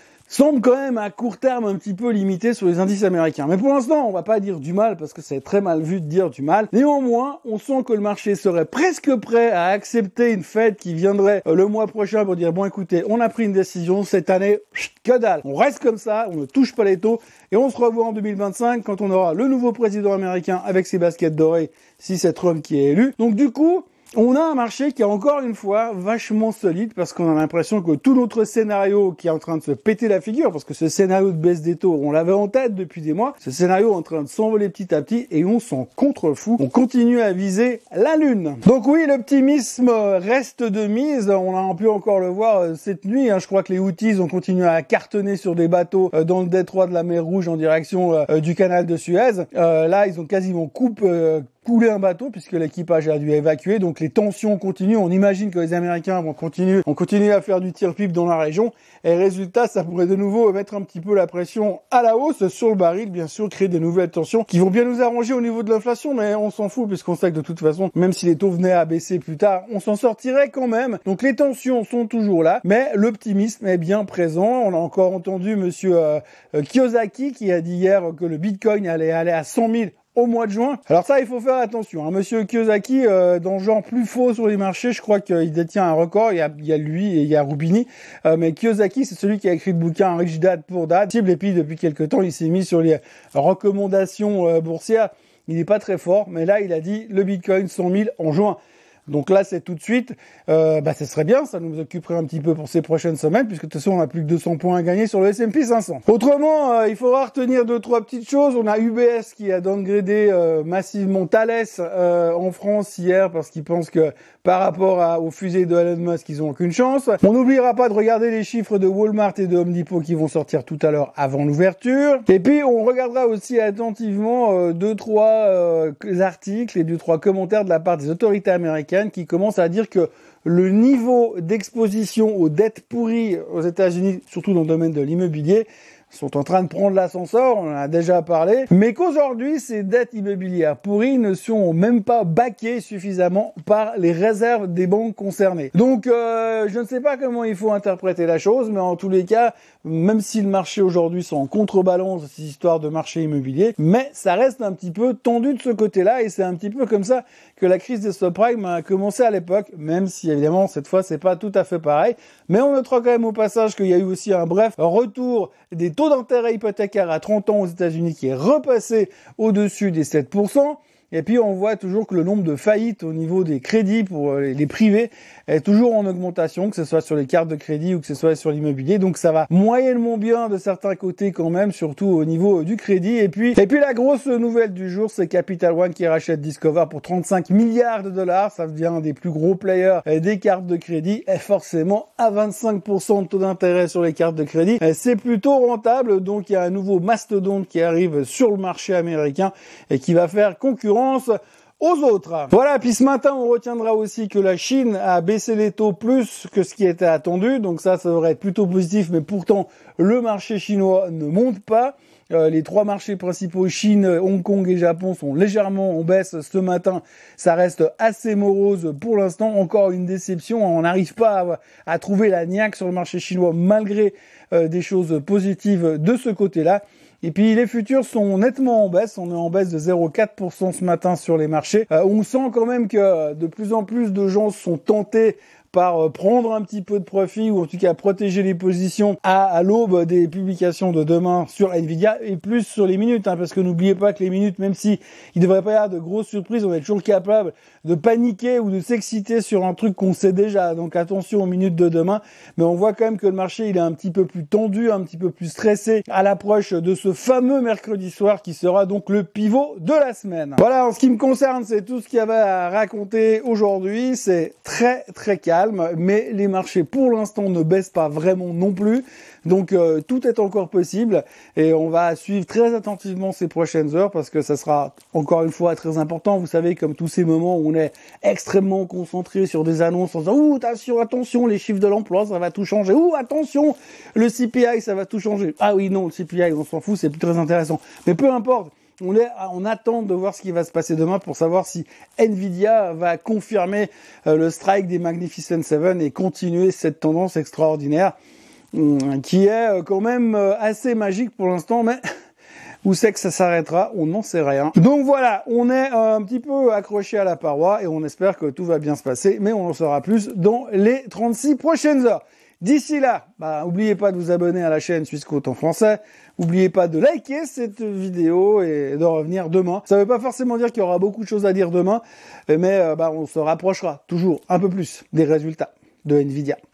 semble quand même à court terme un petit peu limité sur les indices américains. Mais pour l'instant, on va pas dire du mal parce que c'est très mal vu de dire du mal. Néanmoins, on sent que le marché serait presque prêt à accepter une fête qui viendrait euh, le mois prochain pour dire bon écoutez, on a pris une décision cette année, que dalle. On reste comme ça, on ne touche pas les taux et on se revoit en 2025 quand on aura le nouveau président américain avec ses baskets dorées si c'est Trump qui est élu. Donc du coup, on a un marché qui est encore une fois vachement solide parce qu'on a l'impression que tout notre scénario qui est en train de se péter la figure, parce que ce scénario de baisse des taux, on l'avait en tête depuis des mois, ce scénario est en train de s'envoler petit à petit et on s'en contrefou. On continue à viser la lune. Donc oui, l'optimisme reste de mise. On a pu encore le voir euh, cette nuit. Hein. Je crois que les outils ont continué à cartonner sur des bateaux euh, dans le détroit de la mer Rouge en direction euh, du canal de Suez. Là, ils ont quasiment coupé couler un bateau puisque l'équipage a dû évacuer. Donc les tensions continuent. On imagine que les Américains vont continuer, vont continuer à faire du tir-pipe dans la région. Et résultat, ça pourrait de nouveau mettre un petit peu la pression à la hausse sur le baril, bien sûr, créer des nouvelles tensions qui vont bien nous arranger au niveau de l'inflation, mais on s'en fout puisqu'on sait que de toute façon, même si les taux venaient à baisser plus tard, on s'en sortirait quand même. Donc les tensions sont toujours là, mais l'optimisme est bien présent. On a encore entendu monsieur euh, euh, Kiyosaki qui a dit hier que le Bitcoin allait aller à 100 000 au mois de juin. Alors ça, il faut faire attention. Hein. Monsieur Kiyosaki, euh, dans le genre plus faux sur les marchés, je crois qu'il détient un record. Il y a, il y a lui et il y a Rubini. Euh, mais Kiyosaki, c'est celui qui a écrit le bouquin Rich Dad pour Dad. Et puis depuis quelques temps, il s'est mis sur les recommandations euh, boursières. Il n'est pas très fort, mais là, il a dit le Bitcoin 100 000 en juin. Donc là, c'est tout de suite. Euh, bah, ce serait bien, ça nous occuperait un petit peu pour ces prochaines semaines, puisque de toute façon, on a plus que 200 points à gagner sur le S&P 500. Autrement, euh, il faudra retenir deux trois petites choses. On a UBS qui a downgradé euh, massivement Thales euh, en France hier parce qu'ils pensent que par rapport à, aux fusées de Elon Musk, ils ont aucune chance. On n'oubliera pas de regarder les chiffres de Walmart et de Home Depot qui vont sortir tout à l'heure avant l'ouverture. Et puis, on regardera aussi attentivement deux trois articles et deux trois commentaires de la part des autorités américaines qui commence à dire que le niveau d'exposition aux dettes pourries aux États-Unis, surtout dans le domaine de l'immobilier, sont en train de prendre l'ascenseur, on en a déjà parlé, mais qu'aujourd'hui, ces dettes immobilières pourries ne sont même pas baquées suffisamment par les réserves des banques concernées. Donc, euh, je ne sais pas comment il faut interpréter la chose, mais en tous les cas, même si le marché aujourd'hui sont en contrebalance cette histoire de marché immobilier, mais ça reste un petit peu tendu de ce côté-là, et c'est un petit peu comme ça que la crise des subprimes a commencé à l'époque, même si évidemment cette fois c'est pas tout à fait pareil, mais on notera quand même au passage qu'il y a eu aussi un bref retour des taux d'intérêt hypothécaire à 30 ans aux États-Unis qui est repassé au-dessus des 7%. Et puis on voit toujours que le nombre de faillites au niveau des crédits pour euh, les privés est toujours en augmentation, que ce soit sur les cartes de crédit ou que ce soit sur l'immobilier. Donc ça va moyennement bien de certains côtés quand même, surtout au niveau du crédit. Et puis, et puis la grosse nouvelle du jour, c'est Capital One qui rachète Discover pour 35 milliards de dollars. Ça devient un des plus gros players euh, des cartes de crédit. Et forcément, à 25% de taux d'intérêt sur les cartes de crédit, euh, c'est plutôt rentable. Donc il y a un nouveau mastodonte qui arrive sur le marché américain et qui va faire concurrence aux autres. Voilà, puis ce matin, on retiendra aussi que la Chine a baissé les taux plus que ce qui était attendu, donc ça, ça devrait être plutôt positif, mais pourtant, le marché chinois ne monte pas. Euh, les trois marchés principaux, Chine, Hong Kong et Japon, sont légèrement en baisse ce matin. Ça reste assez morose pour l'instant. Encore une déception. On n'arrive pas à, trouver la niaque sur le marché chinois malgré euh, des choses positives de ce côté-là. Et puis les futurs sont nettement en baisse, on est en baisse de 0,4% ce matin sur les marchés. Euh, on sent quand même que de plus en plus de gens sont tentés par euh, prendre un petit peu de profit ou en tout cas protéger les positions à, l'aube des publications de demain sur Nvidia et plus sur les minutes hein, parce que n'oubliez pas que les minutes même si il devrait pas y avoir de grosses surprises on est toujours capable de paniquer ou de s'exciter sur un truc qu'on sait déjà. Donc attention aux minutes de demain. Mais on voit quand même que le marché il est un petit peu plus tendu un petit peu plus stressé à l'approche de ce fameux mercredi soir qui sera donc le pivot de la semaine. Voilà en ce qui me concerne c'est tout ce qu'il y avait à raconter aujourd'hui. C'est très très calme mais les marchés pour l'instant ne baissent pas vraiment non plus. Donc euh, tout est encore possible et on va suivre très attentivement ces prochaines heures parce que ça sera encore une fois très important. Vous savez, comme tous ces moments où on est extrêmement concentré sur des annonces en disant ouh attention les chiffres de l'emploi ça va tout changer. Ouh attention le CPI ça va tout changer. Ah oui non le CPI on s'en fout c'est plus très intéressant. Mais peu importe on, attend de voir ce qui va se passer demain pour savoir si Nvidia va confirmer euh, le strike des Magnificent Seven et continuer cette tendance extraordinaire. hum, qui est euh, quand même euh, assez magique pour l'instant, mais où c'est que ça s'arrêtera On n'en sait rien. Donc voilà, on est un petit peu accroché à la paroi et on espère que tout va bien se passer, mais on en saura plus dans les 36 prochaines heures. D'ici là, bah, n'oubliez pas de vous abonner à la chaîne Suisse en français. N'oubliez pas de liker cette vidéo et de revenir demain. Ça ne veut pas forcément dire qu'il y aura beaucoup de choses à dire demain, mais euh, bah, on se rapprochera toujours un peu plus des résultats de Nvidia.